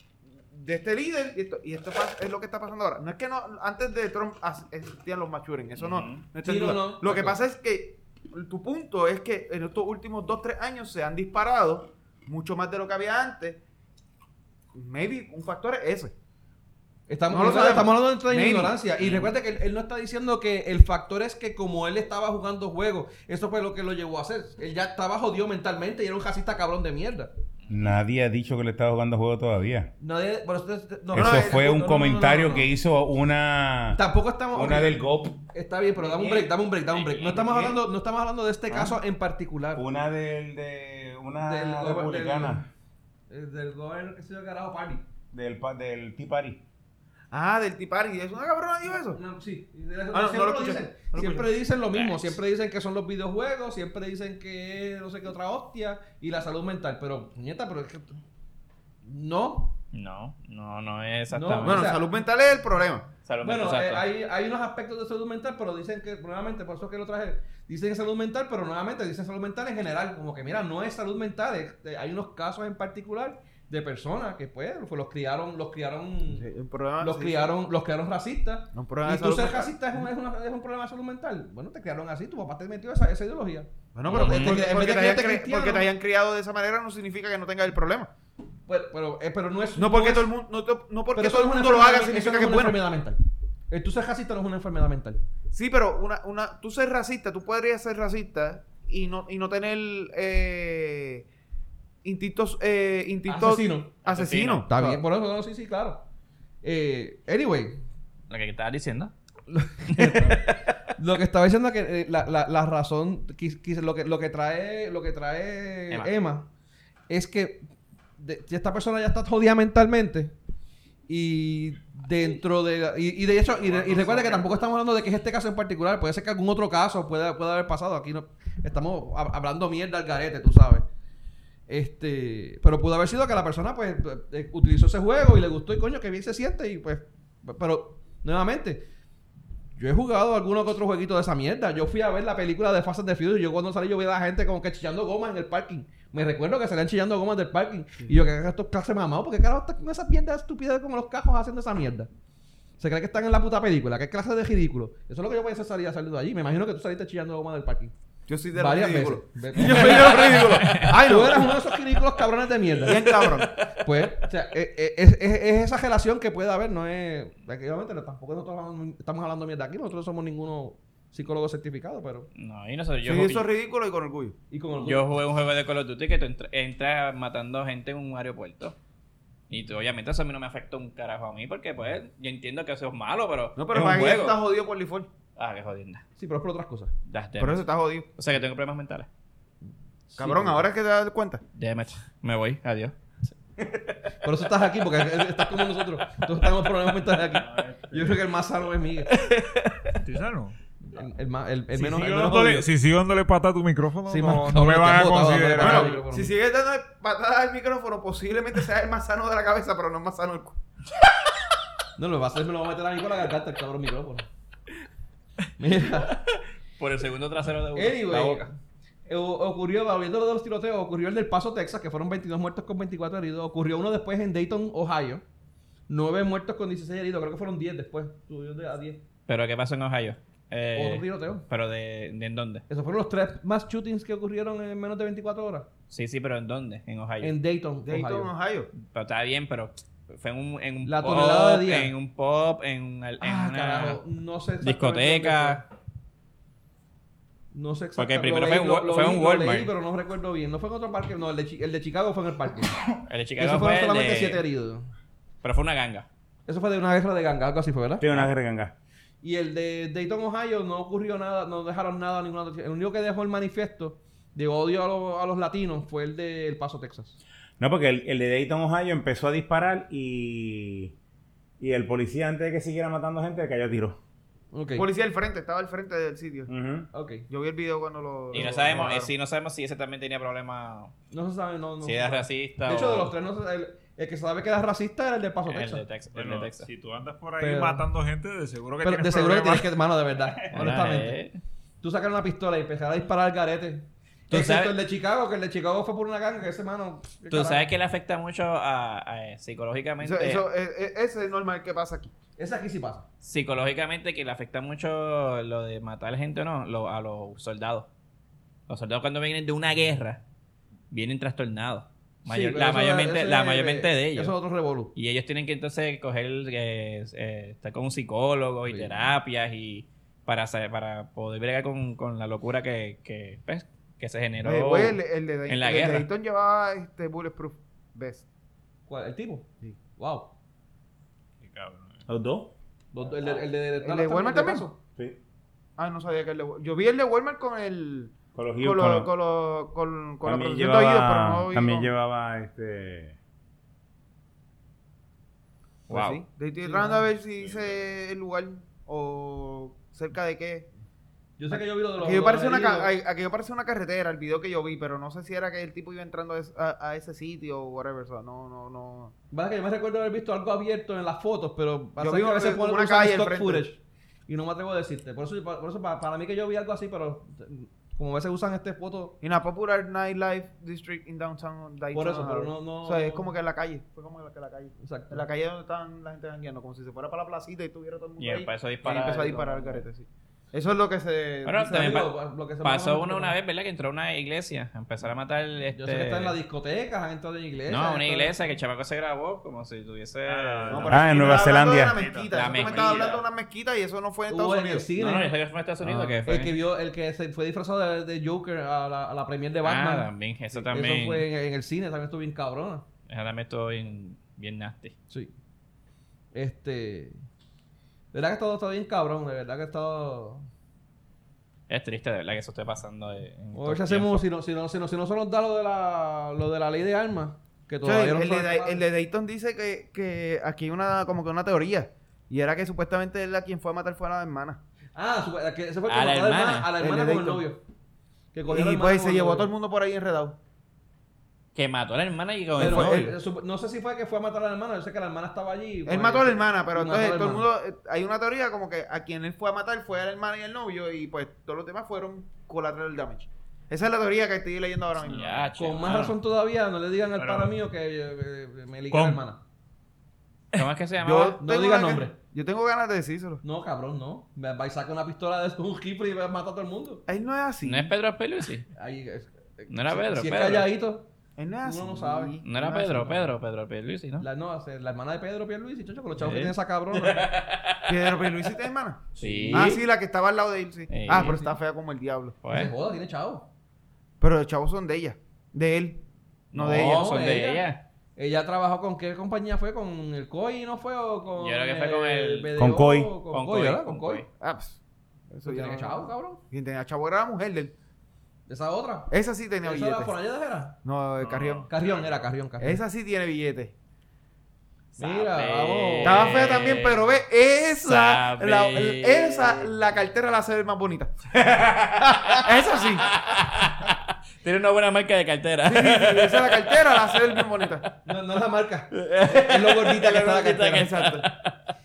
de este líder, y esto, y esto pas- es lo que está pasando ahora. No es que no, antes de Trump as- existían los machuren, eso no. Ujú. no está Sí, en duda. no, no. Lo que pasa es que tu punto es que en estos últimos 2-3 años se han disparado mucho más de lo que había antes. Maybe un factor es ese. Estamos, No lo sabemos. Mm. estamos hablando de Maybe. ignorancia. Y recuerda que él, él no está diciendo que el factor es que como él estaba jugando juegos, eso fue lo que lo llevó a hacer. Él ya estaba jodido mentalmente y era un racista cabrón de mierda. Nadie ha dicho que le estaba jugando juego todavía. Nadie, por eso, no, Eso no, fue no, un no, no, comentario no, no, no. que hizo una, Tampoco estamos... una del GOP. Está bien, pero dame un break, dame un break, dame un break. No estamos hablando, no estamos hablando de Ah. este caso en particular. Una del, de una Del go- republicana Del, eh, del gobierno que se dio carajo party. del, pa- del Tea Party. Ah, del tipari. ¿Es una cabrona dijo eso? Ah, No, sí. Siempre no lo lo escuché. dicen. No lo Siempre dicen lo mismo. Nice. Siempre dicen que son los videojuegos. Siempre dicen que es no sé qué otra hostia. Y la salud mental. Pero, nieta, pero es que. No. No, no, no es exactamente. No, Bueno, o sea- salud mental es el problema. Salud Bueno, mental, eh, exacto. hay, hay unos aspectos de salud mental, pero dicen que, nuevamente, por eso es que lo traje. Dicen salud mental, pero nuevamente dicen salud mental en general. Como que, mira, no es salud mental. es- eh, hay unos casos en particular de personas que, pues, los criaron. Los criaron. Un problema, Los sí, criaron, los criaron racistas. sí. Un problema de y tú salud ser mental. racista es un, es, una- es un problema de salud mental. Bueno, te criaron así, tu papá te metió esa, esa ideología. Bueno, pero Porque- porque, en vez de porque te que yo hayan te cre- cristiano- porque te hayan criado de esa manera no significa que no tengas el problema. Pero, pero, eh, pero no es. No porque es- todo el mundo, no, to- no porque pero eso todo el no es mundo lo haga enfermedad- eso significa no que es es una bueno. enfermedad mental. Eh, tú ser racista no es una enfermedad mental. Sí, pero una, una, tú ser racista, tú podrías ser racista y no, y no tener eh, instintos, eh, instintos Asesino. asesino. Está bien, por eso, no, sí, sí, claro. Eh, anyway, Lo que estabas diciendo. lo que estaba diciendo es que eh, la, la, la razón, quis- quis- lo, que, lo que trae, lo que trae Emma, Emma. es que de- si esta persona ya está jodida mentalmente y dentro de... la- Y, y de hecho, y, de- y recuerda que tampoco estamos hablando de que es este caso en particular, puede ser que algún otro caso pueda, pueda haber pasado, aquí no estamos hab- hablando mierda al garete, tú sabes. Este, pero pudo haber sido que la persona pues eh, utilizó ese juego y le gustó y coño que bien se siente y pues pero nuevamente yo he jugado alguno que otro jueguito de esa mierda. Yo fui a ver la película de Fast and the Furious y yo cuando salí yo vi a la gente como que chillando gomas en el parking. Me recuerdo que salían chillando gomas del parking. Y yo, que hagan estos clases mamados? porque qué carajo están con esas mierdas estúpidas como los cajos haciendo esa mierda? Se cree que están en la puta película. ¿Qué clase de ridículo? Eso es lo que yo pensé salir a salir de allí. Me imagino que tú saliste chillando gomas del parking. Yo soy de los Varias ridículos. veces. Yo soy de los ridículos. Ay, no eras uno de esos ridículos cabrones de mierda. Bien cabrón. Pues, o sea, eh, eh, es, es- es esa relación que puede haber, no es. aquí, Obviamente, no- tampoco nosotros hablamos- estamos hablando mierda aquí, nosotros no somos ninguno psicólogo certificado, pero. No, y no sé, yo, Soy de esos ridículos y con orgullo. Y con orgullo. yo jugué un juego de Call of Duty que tú entra- entras matando gente en un aeropuerto. Y tú, obviamente, eso a mí no me afecta un carajo a mí, porque pues yo entiendo que eso es malo, pero. No, pero es un Maguire está juego. jodido por default. Ah, qué jodienda. Sí, pero es por otras cosas. Das damn Por it. eso está jodido. O sea que tengo problemas mentales. Cabrón, ahora es que te das cuenta. Damn it. Me voy, adiós. Por eso estás aquí, porque estás como nosotros. Todos tenemos problemas mentales aquí. Yo creo que el más sano es Miguel. ¿Tú sabes, no? El, el más- el- el Si menos. el sigo menos dándole- jodido. Si sigo dándole pata a tu micrófono, Sí, no, más no me van cabrón, te a has botado, considerar. Bueno, Bueno, yo creo que si no. sigues dando patadas al micrófono, posiblemente sea el más sano de la cabeza, pero no el más sano del cuerpo. No, lo que va a hacer, me lo va a meter a mí con la garganta, el cabrón micrófono. Mira. Por el segundo trasero de uno. Anyway, La boca. eh, o- ocurrió, volviendo a lo de los tiroteos, ocurrió el del Paso, Texas, que fueron 22 muertos con 24 heridos. Ocurrió uno después en Dayton, Ohio. 9 muertos con 16 heridos. Creo que fueron 10 después. Subió de a 10. Pero ¿qué pasó en Ohio? Eh, Otro tiroteo. pero de, de en dónde? Esos fueron los tres más shootings que ocurrieron en menos de 24 horas. Sí, sí, pero ¿en dónde? En Ohio. En Dayton, Dayton, Ohio. Ohio. Pero está bien, pero fue en un, en un La pop, tonelada de día. en un pop, en, un- en Ah, una carajo. No sé exactamente discoteca. dónde fue. No sé Porque exactamente. primero Lo fue leí, en lo- Wa- lo fue en leí, lo Walmart. leí, pero no recuerdo bien. No fue en otro parque. No, el de, Chi- el de Chicago fue en el parque. El de Chicago Esos fue fueron el solamente de- 7 heridos. Pero fue una ganga. Eso fue de una guerra de ganga, algo así fue, ¿verdad? Tengo una garganga. Y el de Dayton, Ohio, no ocurrió nada, no dejaron nada, ninguna noticia. El único que dejó el manifiesto de odio a, los- a los latinos fue el de El Paso, Texas. No, porque el, el de Dayton, Ohio, empezó a disparar y, y el policía, antes de que siguiera matando gente, le cayó a tiro. Ok. Policía al frente, estaba al frente del sitio. Ujú. Ok. Yo vi el video cuando lo. Y no lo- sabemos, lo eh, sí, no sabemos si ese también tenía problemas, No se sabe, no. no si se era sabe. racista De hecho, o de los tres, no se- el, el que sabe que era racista era el de El Paso, el de Texas. Texas. el de Bueno, Texas. si tú andas por ahí Pero- matando gente, de seguro que Pero de tienes seguro que problemas. tienes que, mano, de verdad, honestamente. Eh, Tú sacas una pistola y empezar a disparar al garete. Tú Excepto sabes- el de Chicago, que el de Chicago fue por una ganga, que ese mano. pff, qué Tú carajo. sabes que le afecta mucho a, a, eh, psicológicamente. Eso, eso- eh, eh, ese es normal que pasa aquí. Ese aquí sí pasa. psicológicamente que le afecta mucho lo de matar gente o no lo- a los soldados. Los soldados cuando vienen de una guerra vienen trastornados. Mayor- Sí, pero la eso- mayormente, eso la es- mayormente de ellos. Eso es otro revolú. Y ellos tienen que entonces coger, eh, eh, estar con un psicólogo y Sí. terapias y para, sa- para poder bregar con, con la locura que, que, pues, que se generó. Eh, güey, el, el de Dayton, en la el de guerra. Dayton llevaba este bulletproof vest. ¿Cuál? ¿El tipo? Sí. Wow. Qué cabrón. ¿Los dos? Los do- El, de- el de, Ah, ¿El de Walmart también? Sí. Ah, no sabía que el de Walmart. Yo vi el de Walmart con el. Con los Con, Hughes, lo, con los- con, lo, con, con la también producción de llevaba, este, oídos, pero no vi. también con- llevaba este... pues Wow. sí. Yo Estoy tratando a ver si hice el lugar o cerca de qué. Yo Ah, sé que yo vi lo de los. Aquello parece, una, ca- adheridos. ay- aquello parece una carretera, el video que yo vi, pero no sé si era que el tipo iba entrando a es- a, a ese sitio o whatever. o sea, no, no, no. Pasa que yo me recuerdo haber visto algo abierto en las fotos, pero pasa vi que a una- veces como ponen una usan calle al stock frente. footage y no me atrevo a decirte. Por eso, por eso para, para mí que yo vi algo así, pero eh, como a veces usan este foto, En la popular nightlife district in downtown Daytona. Por eso, pero no- no- O sea, es no- como que en la calle. Fue como que en la calle. exacto. En la calle donde estaban la gente jangueando, como si se fuera para la placita y estuviera todo el mundo Y ahí. empezó a Y disparar. empezó a disparar el carete, sí. Eso es lo que se... Pero dice. también Digo, pa- lo que se Pasó maneja uno una mucho. vez, ¿verdad? Que entró a una iglesia. Empezar a matar. Este... Yo sé que está en las discotecas, han entrado en iglesias. No, han una entrado- iglesia que el chamaco se grabó como si tuviese. Ah, no, No, no, pero Ah, en tú me Nueva estabas hablando de Zelanda. una mezquita. La Tú me estabas mezquita. hablando de una mezquita y eso no fue en Estuvo Estados en el Unidos. cine. no, yo sé que fue en Estados Unidos. Ah, que fue. el que vio, el que se fue disfrazado de, de Joker a la, a la premier de Batman. Ah, también. Eso también. Eso fue en, en el cine, también estuvo bien cabrona. Ahora me estoy en- bien nasty. Sí. Este. De verdad que todo está bien cabrón, de verdad que está. Es triste, de verdad, que eso esté pasando. de- en O sea, estos hacemos, si no, si, no, si, no, si no se nos da lo de la, lo de la ley de armas, que O sea, todavía el, no el se de, ha Day- el de Dayton dice que, que aquí hay una, como que una teoría. Y era que supuestamente él a quien fue a matar fue a la hermana. Ah, su- que ese fue el que A la mató a la hermana, hermana. a la El hermana de con el Dayton. novio. Que cogió a la Y hermana pues con se llevó a novio. todo el mundo por ahí enredado. Que mató a la hermana y con el Pero novio. él- su- no sé si fue que fue a matar a la hermana, yo sé que la hermana estaba allí. pues, Él mató a la hermana, pero y mató a entonces la todo el mundo... eh, Hay una teoría como que a quien él fue a matar fue a la hermana y el novio. Y pues todos los demás fueron colateral damage. Esa es la teoría que estoy leyendo ahora mismo. Ya, che, Con más mano. razón todavía, no le digan al Pero- para mío que eh, eh, me liga Con- la hermana. ¿Cómo es que se Yo llamaba? no tengo diga ganas- nombre. Yo tengo ganas de decírselo. No, cabrón, no. Va va y saca una pistola de un rifle y va a matar a todo el mundo. Él no es así. ¿No es Pedro Pelusi? Ahí, eh, No era si- Pedro, Si Pedro. es calladito. Él no es así. Uno no sabe. No era Él es Pedro, así. Pedro, Pedro Pelusi, ¿no? La, no, la hermana de Pedro Pierluisi, chocho, con los chavos Sí. que tiene esa cabrona. Pedro Pierluisi tiene hermana. Sí. Ah, sí, la que estaba al lado de él, sí. Eh, ah, pero está fea como el diablo. Se Pues, joda, tiene chavo. Pero los chavos son de ella. De él. No, de ella. son de de ella. ella. Ella trabajó con qué compañía fue, con el COI, ¿no fue? O con, Yo creo que fue con el- BDO, Con COI. Con COI, ¿verdad? Con COI. Ah, pues. Eso Eso ya tiene no- chavo, cabrón. Quien tenía chavo era la mujer de él. Esa otra. Esa sí tenía ¿Esa era billetes. Fornalledas era? No, de Carrión. Carrión era, Carrión, Carrión. Esa sí tiene billetes. Mira, Sabe. vamos. Estaba fea también, pero ve, esa, Sabe. la, esa, la cartera la hace ver más bonita. esa sí. Tiene una buena marca de cartera. Sí, sí, sí, Esa la cartera la hace ver bien bonita. No, no es la marca. Es lo gordita que está la cartera. Exacto.